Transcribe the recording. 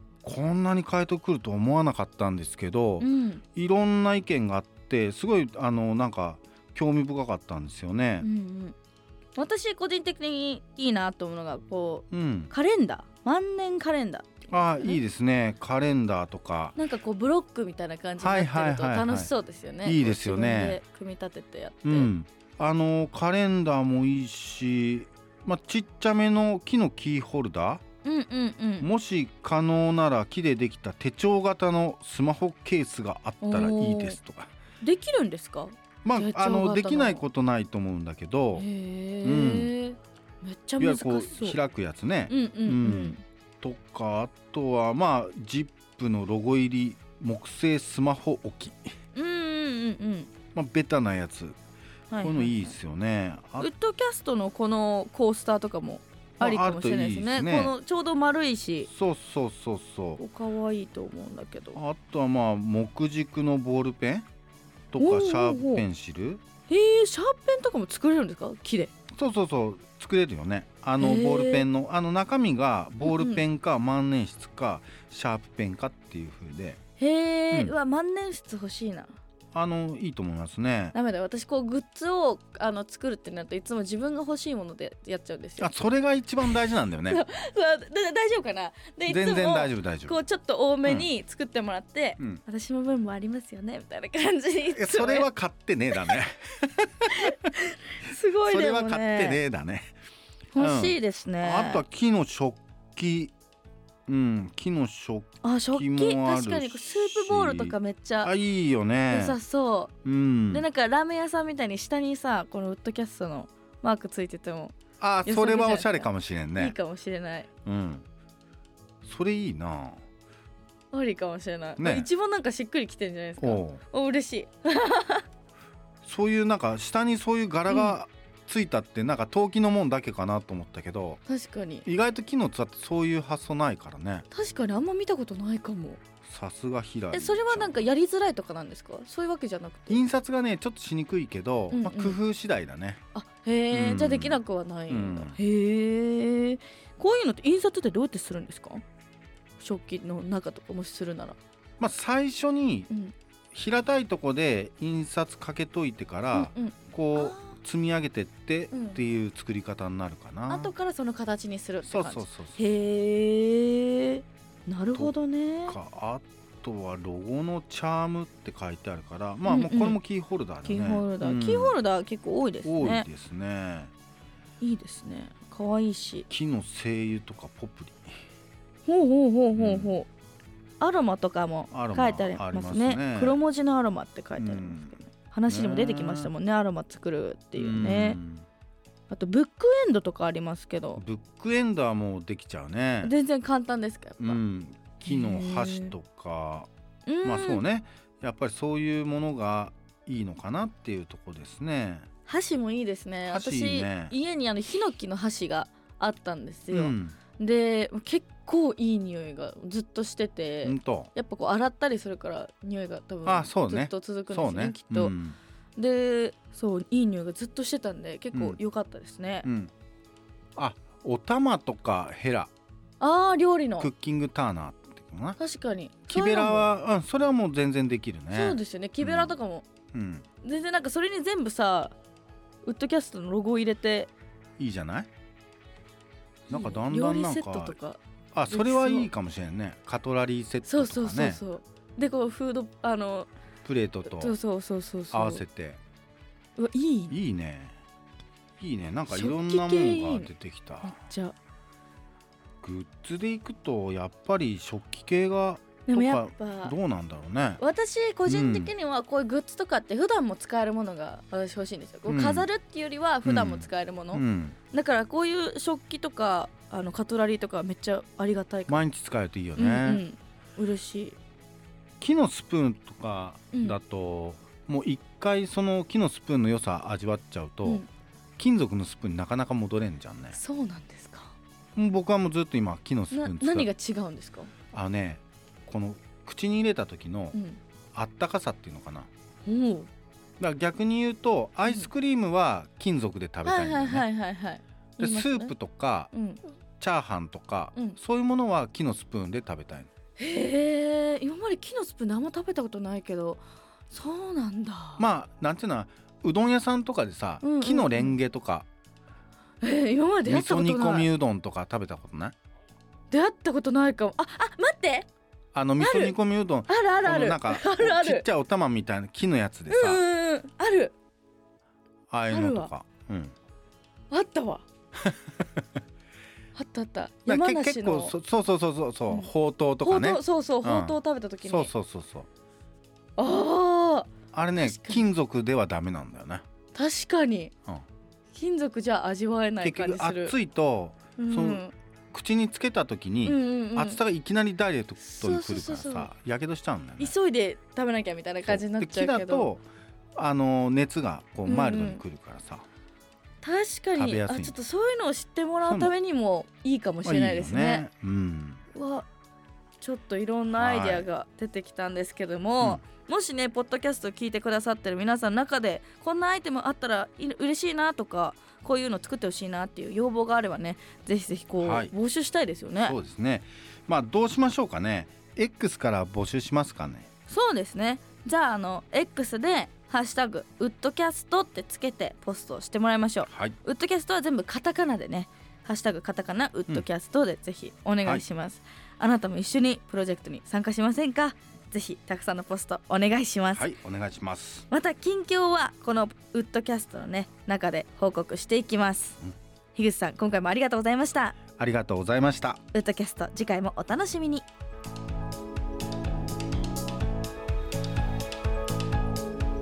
こんなに回答来ると思わなかったんですけど、うんいろんな意見があってすごいあのなんか興味深かったんですよねう。ん私個人的にいいなと思うのがこうんうカレンダー万年カレンダーあねいいですねカレンダーとかなんかこうブロックみたいな感じになってはいはるいとはいはい楽しそうですよね、いいですよね自分で組み立ててやって、うんあのカレンダーもいいし、まあ、ちっちゃめの木のキーホルダーうんうんうんもし可能なら木でできた手帳型のスマホケースがあったらいいですとかできるんですかまあ手帳型あののできないことないと思うんだけへどえ、めっちゃいわゆ難るしこそうう開くやつね、うんうんうん、うんとかあとはまあジップのロゴ入り木製スマホ置き、うんうんうんうんまあ、ベタなやつこはういうのいいですよね。あウッドキャストのこのコースターとかもありかもしれないですねああるといいですねこのちょうど丸いしそうそうそうそう可愛いと思うんだけどあとはまあ木軸のボールペンとおうおうおかうシャープペンシルへえシャーペンとかも作れるんですか木でそうそうそう作れるよねあへのーボールペンのあの中身がボールペンか万年筆かシャープペンかっていう風でへえ、ううんわ万年筆欲しいなあのいいと思いますねダメだ私こうグッズをあの作るってなるといつも自分が欲しいものでやっちゃうんですよあそれが一番大事なんだよ ねうわだ大丈夫かなでいつも全然大丈夫大丈こ夫うちょっと多めに作ってもらって、うん私の分もありますよねみたいな感じにいえつもそれは買ってねえ だねすごいそでれもはね買ってねえだねうん欲しいですね、あとは木の食器うん木の食器あ食器食器もあるし確かにスープボールとかめっちあゃいいよね良さそう、うんでなんかラーメン屋さんみたいに下にさこのウッドキャストのマークついててもあそれはおしゃれかもしれんいいねかもしれない、うんそれいいなありかもしれない、ね一番なんかしっくりきてるんじゃないですかおうお嬉しいそういうなんか下にそういう柄がついたってなんか陶器のもんだけかなと思ったけど確かに意外と木の器ってそういう発想ないからね確かにあんま見たことないかもさすがひらりえそれはなんかやりづらいとかなんですかそういうわけじゃなくて印刷がねちょっとしにくいけど、うんうんまあ、工夫次第だねあへえ、うんじゃあできなくはないんだ、うんへえこういうのって印刷ってどうやってするんですか食器の中とかもしするなら、まあ最初にうん、平たいとこで印刷かけといてから、うんうんこあう積み上げてってっうんていう作り方になるかな、後からその形にするってそ感うじそうそうそうへえなるほどねかあとはロゴのチャームって書いてあるからまあうんうんもうこれもキーホルダーだねキーホルダー、うんキーホルダー結構多いです多ねいですねいいですね可愛いし木の精油とかポプリほうほうほうほうほう、アロマとかもアロ書マいてありますねありますね黒文字のアロマって書いてありますけど、話にも出てきましたもんねアロマ作るっていうね、あとブックエンドとかありますけうんどブックエンダーもできちゃうね全然簡単ですかやっうぱ、ん木の箸とかうんまあそうねやっぱりそういうものがいいのかなっていうとこですね箸もいいですね箸いいね私家にあのヒノキの箸があったんですよ、うんで結構いい匂いがずっとしてて、ほんとやっぱこう洗ったりするから匂いが多分あそうねずっと続くんでそうすねねきっと、うんでそういい匂いがずっとしてたんで結構良かったですね、うんあお玉とかヘラあー料理のクッキングターナーっていうのかな確かに木べらそはうんそれはもう全然できるういうのもそうねですよね木べらとかも、うん全然なんかそれに全部さウッドキャストのロゴを入れていいじゃないなんかだんだんなん料理セットとかかあそれはいいかもしれんねカトラリーセッそトうそうとかそうねそうでこうフードあのプレートそうとそうそうそうそう合わせてうわいいめっいいねいいねなんかいろんなものが出てきたちゃグッズでいくとやっぱり食器系がでもやっぱどうなんだろうね私個人的にはこういうグッズとかって普段も使えるものが私欲しいんですよ、こううん飾るっていうよりは普段も使えるもの、うんだからこういう食器とかあのカトラリーとかめっちゃありがたいか毎日使えるといいよら、うんねうん嬉しい木のスプーンとかだともう一回その木のスプーンの良さ味わっちゃううとん金属のスプーンになかなか戻れんじゃんねそうなんですかもう僕はもうずっと今木のスプーなン使何うが違うんですか、あのねこの口に入れた時のうん、あったかさっていうのかなおうだから逆に言うとアイスクリームは金属で食べはたいんいだはよいはねいはいはいで言いまスすねープとかうん、チャーハンとか、うんそういうものは木のスプーンで食べたいへえ今まで木のスプーンあんま食べたことないけどそうなんだまあなんていうのはうどん屋さんとかでさ、うんうんうん木のレンゲとかえー今まで出会味った噌こ煮と込なみいうどんとか食べたことない出会ったことないかもああ待ってあの味噌煮込みうどんあるあるあこのるなんかあるあちっるちゃいお玉みたいな木のやつでさ、うんうんうんあるああいうのとか。うん、あったわ あったあっただから山け梨結構のそそうそうそうそうそう、うんほうとうとほかうねとうそうそうほうとうう食べた時にそうそうそうそうあああれね確かに金属ではダメなんだよね確かに、うん金属じゃ味わえない結感局じする熱いとうんその口につけた時うんに、うんうん熱さがいきなりダイレクトにくるそかうそうそうそらうさやけどしちゃうんだよね急いで食べなきゃみたいな感じになっちゃそううでけど木だとあの熱がこううんうんマイルドにくるからさ、確か食べにやあすいちょっとそういうのを知ってもらうためにもいいかもしまあれないですいいよね。ねうんうわちょっといろんなアイデアが出てきたんですけども、もしねポッドキャストを聞いてくださってる皆さんの中でこんなアイテムあったらい嬉しいなとかこういうの作ってほしいなっていう要望があればねぜひぜひこう、はい募集したいですよね。そうですねまあどうしましょうかね X から募集しますかねそうですねじゃああの X で「ハッシュタグウッドキャスト」ってつけてポストをしてもらいましょうはいウッドキャストは全部カタカナでね「ハッシュタグカタカナウッドキャスト」でぜひお願いします、あなたも一緒にプロジェクトに参加しませんかぜひたくさんのポストお願いします、はいお願いしますまた近況はこのウッドキャストのね中で報告していきます、うん樋口さん今回もありがとうございましたありがとうございましたウッドキャスト次回もお楽しみに